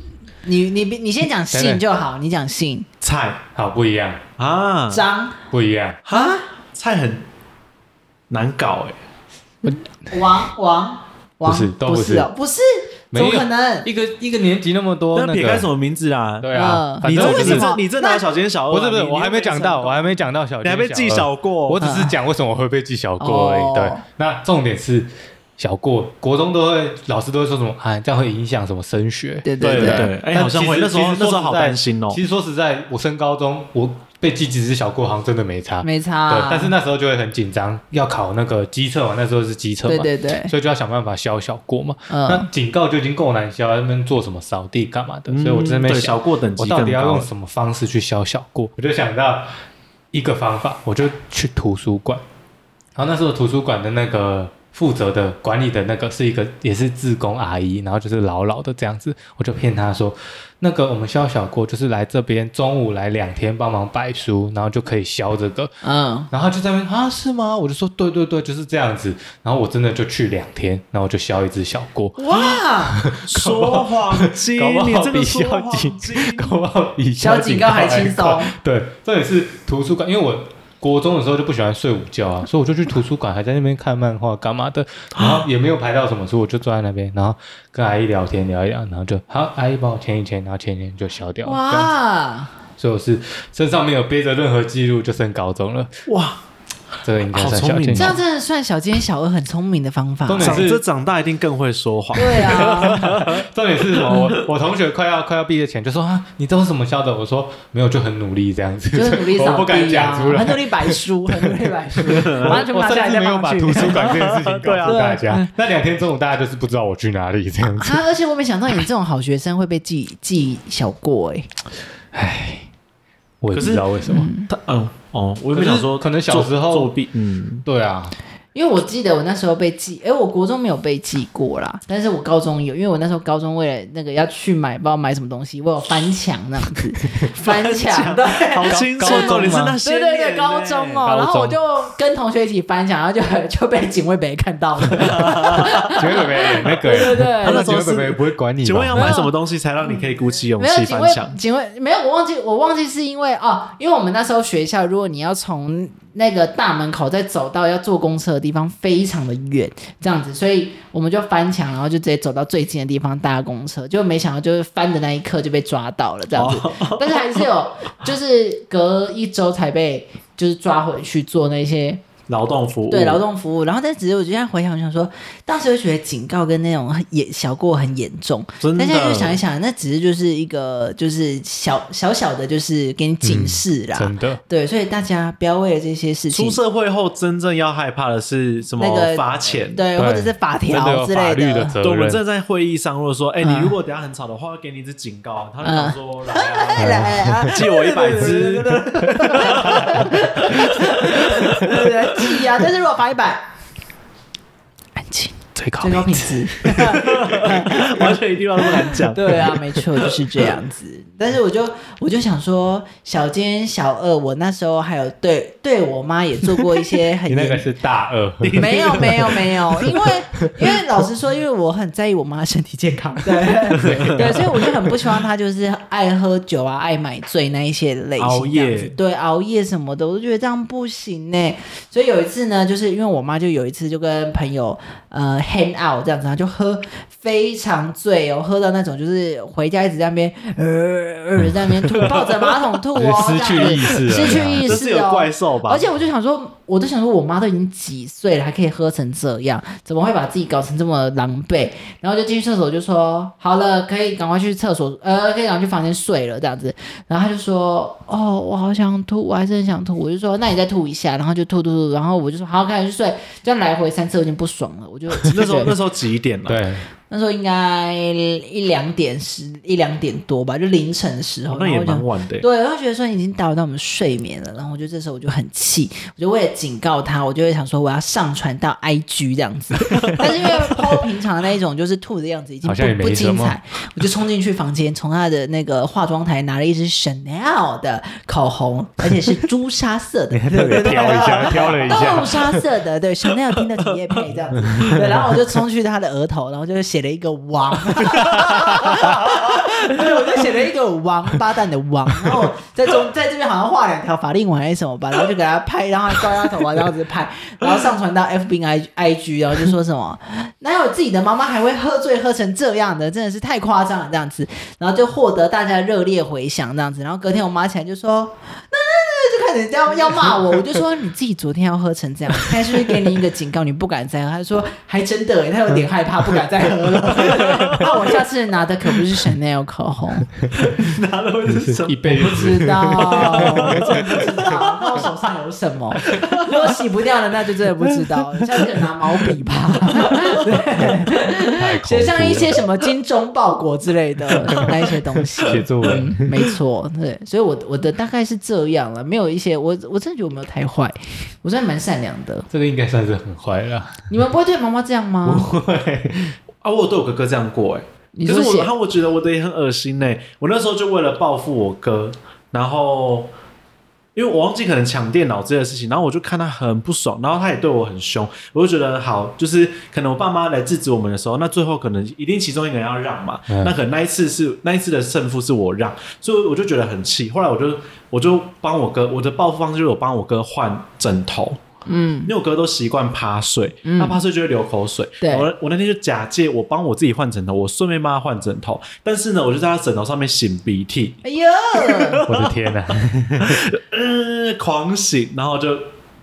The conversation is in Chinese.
你你你先讲等姓等就好，你讲姓菜好不一样，啊，张不一样。啊菜很难搞哎、王王王不是都不是是哦，不是没怎有么可能？一个一个年级那么多，那哦那撇开什个么名字啦？对啊嗯，反你正这我你为就是什么这你这哪有小奸小恶啊？不是不是，你我还没讲到，我还没讲到小，你还被记小，过，我只是讲为什么我会被记小过而哦已。对，那重点是。小过国中都会，老师都会说什么啊？这样会影响什么升学？对对对对对哎但好像会其实那时候其实说那时候好实在担心哦其实说实在，我升高中，我被记几只小过，好像真的没差。没差对啊，，但是那时候就会很紧张，要考那个机测嘛，那时候是机测嘛，对对对，所以就要想办法消小过嘛。那嗯，警告就已经够难消，那边做什么扫地干嘛的，所以我就在那嗯对边小想，过等级我到更底要高用了。什么方式去消小过？我就想到一个方法，我就去图书馆。然后那时候图书馆的那个负责的管理的那个是一个也是自工阿姨，然后就是老老的这样子，我就骗她说，那个我们肖小郭就是来这边中午来两天帮忙摆书，然后就可以消这个，嗯，然后他就在那边啊是吗？我就说对对对，就是这样子，然后我真的就去两天，然后我就消一只小郭，嗯哇， 说谎机，搞不好你这个比说萧谎敬机，搞不好比小警告还轻松。对，这也是图书馆，因为我国中的时候就不喜欢睡午觉啊，所以我就去图书馆，还在那边看漫画干嘛的，然后也没有排到什么书，我就坐在那边，然后跟阿姨聊天聊一聊，然后就好，阿姨帮我签一签，然后签一签就消掉了。这样哇，所以我是身上没有背着任何记录，就升高中了，哇，这个应该好算聪小明进这步哦。样真的算小奸小恶很聪明的方法。重点长是这长大一定更会说谎。对啊，重点是什么？我 我同学快要快要毕业前就说啊，你都是怎么消的？我说没有，就很努力这样 子，就是努力我扫不敢地讲啊，出来很。努力摆 书，很努力摆书，然后就我拿下甚来至再没有把放图去。书馆这件事情告诉对大家。那两天中午，大家就是不知道我去哪里这样子。啊！而且我没想到你这种好学生会被记记小过哎、 我也不知道为什么。他嗯哦，我也可不是想说可能小作时候作弊，嗯， 对啊，因为我记得我那时候被记，哎，我国中没有被记过啦，但是我高中有，因为我那时候高中为了那个要去买，不知道买什么东西，我有翻墙那样 子，翻墙对。好轻松高哦，中你是吗那些对对年呢对，高中哦，高中然后我就跟同学一起翻墙，然后就就被警卫北看到了。警卫妹妹那个对对人，对，他那时警候卫是妹妹不会管你请问要吧？买什么东西才让你可以鼓起勇没有气警翻卫墙？警卫没有，我忘记我忘记是因为哦，因为我们那时候学校，如果你要从那个大门口再走到要坐公车的地方，非常的远，这样子，所以我们就翻墙，然后就直接走到最近的地方搭公车，就没想到就是翻的那一刻就被抓到了这样子， 但是还是有，就是隔一周才被就是抓回去做那些。劳动服务，对劳动服务，然后但只是我就现在回想，我想说，当时就觉得警告跟那种很严小过很严重，真的但现在就想一想，那只是就是一个就是小小小的，就是给你警示啦。 真的，对，所以大家不要为了这些事情出，社会后真正要害怕的是什么那个？罚钱。对，对或者是法真的有条之法类律的责对，我们任。正在会议上，如果说，哎，你嗯如果等一下很吵的话，会给你一支警告。他就想说，来啊，哎来啊 借我一百支，对对对，记啊！但是如果罚一百，安静，最高最高品质。完全一定要那么难讲。对 啊，没错，就是这样子。但是我就我就想说，小奸小恶，我那时候还有对对我妈也做过一些很你那个严。是大 二， 没有没有没有，因为因为老实说，因为我很在意我妈的身体健康，对 对，所以我就很不希望她就是爱喝酒啊、爱买醉那一些类型，熬夜这样子对熬夜什么的，我就觉得这样不行呢。所以有一次呢，就是因为我妈就有一次就跟朋友呃 hang out 这样子，然后就喝非常醉哦，喝到那种就是回家一直在那边呃呃在那边吐，抱着马桶吐哦， 失去这样子意识了失去意这是识有哦，怪兽吧？而且我就想说，我都想说，我妈都已经几岁了，还可以喝成这样，怎么会把自己搞成这么狼狈？然后就进去厕所，就说好了，可以赶快去厕所，呃，可以赶快去房间睡了这样子。然后她就说，哦，我好想吐，我还是很想吐。我就说，那你再吐一下，然后就吐吐吐，然后我就说好，赶紧去睡。这样来回三次，我已经不爽了，我就 那时候那时候几点啊了？对，那时候应该一两点十一两点多吧，就凌晨的时候哦，，那然也后我就蛮晚的耶。对，然后觉得说你已经打扰到我们睡眠了，然后我就这时候我就很气，我就为了警告他，我就会想说我要上传到 IG 这样子，但是因为 PO 平常的那一种就是吐的样子已经好像也不不没什精么彩，我就冲进去房间，从他的那个化妆台拿了一支 Chanel 的口红，而且是朱砂色的，特别挑一下，挑了一豆下，沙色的，对，Chanel 听的体液配这样子，对，然后我就冲去他的额头，然后就写了一个王，对，我就写了一个王八蛋的王，然后我在中 在这边好像画两条法令纹还是什么吧，然后就给他拍，然后抓他头发这样子拍，然后上传到 FB I I G，然后就说什么哪有自己的妈妈还会喝醉喝成这样的，真的是太夸张了这样子，然后就获得大家热烈回响这样子，然后隔天我妈起来就说。就开始要要骂我，我就说你自己昨天要喝成这样，他是不是给你一个警告，你不敢再喝？他说还真的耶，他有点害怕，不敢再喝了。那我下次拿的可不是 Chanel 口红， 拿了会是 什么一辈不子知道，我真的不知道，那我手上有什么？如果洗不掉的，那就真的不知道了。下次拿毛笔吧，太恐怖写了上一些什么精忠报国之类的那一些东西。写作文，嗯，没错，对，所以我我的大概是这样了，没有一些，我我真的觉得我没有太坏，我算蛮善良的。这个应该算是很坏 了。你们不会对妈妈这样吗？啊，我有对我哥哥这样过哎、你可说是我，写然后我觉得我的也很恶心呢、欸我那时候就为了报复我哥，然后因为我忘记可能抢电脑这件事情，然后我就看他很不爽，然后他也对我很凶，我就觉得好，就是可能我爸妈来制止我们的时候，那最后可能一定其中一个人要让嘛，嗯那可能那一次是那一次的胜负是我让，所以我就觉得很气。后来我就我就帮我哥，我的报复方式就是我帮我哥换枕头，嗯，因为我哥都习惯趴睡，嗯他趴睡就会流口水。对我我那天就假借我帮我自己换枕头，我顺便帮他换枕头，但是呢，我就在他枕头上面擤鼻涕，哎呦，我的天啊哪、呃，狂擤，然后就。